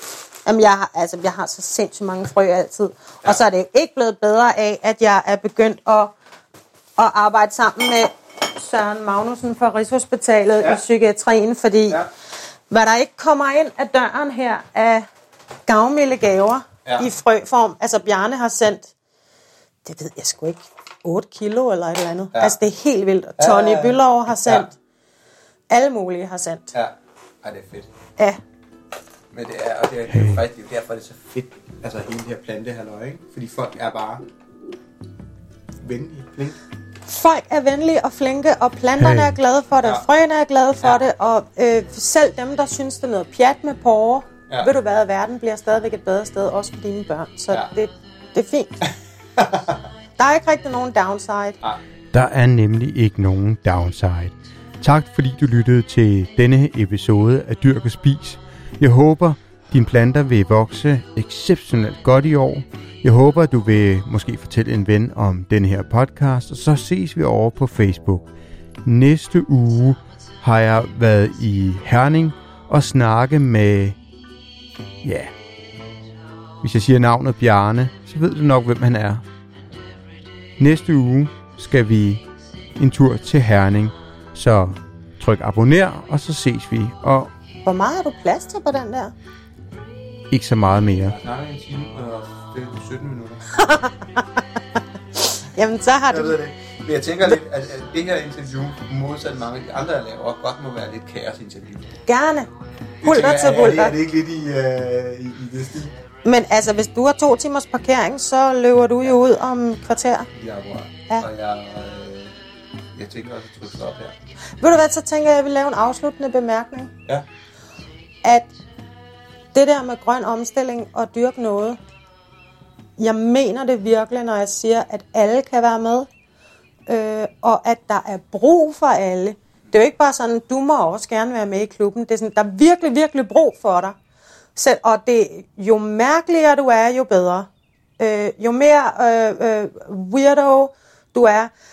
Jamen, jeg har, altså, jeg har så sindssygt mange frø altid. Og så er det ikke blevet bedre af, at jeg er begyndt at, at arbejde sammen med Søren Magnussen fra Rigshospitalet Ja. ja. i psykiatrien, fordi Ja. ja. hvad der ikke kommer ind af døren her af gavmilde gaver Ja. i frøform. Altså, Bjarne har sendt, det ved jeg sgu ikke, 8 kilo eller et eller andet. Ja. Altså, det er helt vildt. Og Ja, Tony ja, ja. Bylov har sendt. Ja. Alle mulige har sendt. Ja. Ej, det er fedt. Ja. Men det er, og det er, det er jo faktisk, det er derfor, det er så fedt, altså hele det her plantehalløj, ikke? Fordi folk er bare venlige, flinke. Folk er venlige og flinke, og planterne Hey. er glade for det, Ja. frøene er glade for ja. det, og øh, selv dem, der synes, det er noget pjat med porre, Ja. ja. ved du hvad, verden bliver stadigvæk et bedre sted, også for dine børn. Så Ja. ja. det, det er fint. der er ikke rigtig nogen downside. Der er nemlig ikke nogen downside. Tak fordi du lyttede til denne episode af Dyrk og Spis. Jeg håber, dine planter vil vokse exceptionelt godt i år. Jeg håber, du vil måske fortælle en ven om denne her podcast, og så ses vi over på Facebook. Næste uge har jeg været i Herning og snakke med, ja, hvis jeg siger navnet Bjarne, så ved du nok, hvem han er. Næste uge skal vi en tur til Herning, så tryk abonner, og så ses vi, og Hvor meget har du plads til på den der? ikke så meget mere. Jeg snakker en time og 17 minutter. Jamen, så har Jeg du... ved det. Men jeg tænker lidt, at, at det her interview, modsat mange af de andre, jeg laver, godt må være lidt kaosinterview. Gerne. Jeg, til er, er, det, ikke lidt i, uh, i, i det stil? Men altså, hvis du har to timers parkering, så løber du jo ud om kvarter. Ja, akkurat. Ja. Og jeg, øh, jeg tænker også at trykke op her. Ved du hvad, så tænker jeg, at jeg vil lave en afsluttende bemærkning. Ja. at det der med grøn omstilling og dyrke noget, jeg mener det virkelig, når jeg siger, at alle kan være med, øh, og at der er brug for alle. Det er jo ikke bare sådan, du må også gerne være med i klubben. Det er sådan, der er virkelig, virkelig brug for dig. Så, og det, jo mærkeligere du er, jo bedre. Øh, jo mere øh, øh, weirdo du er,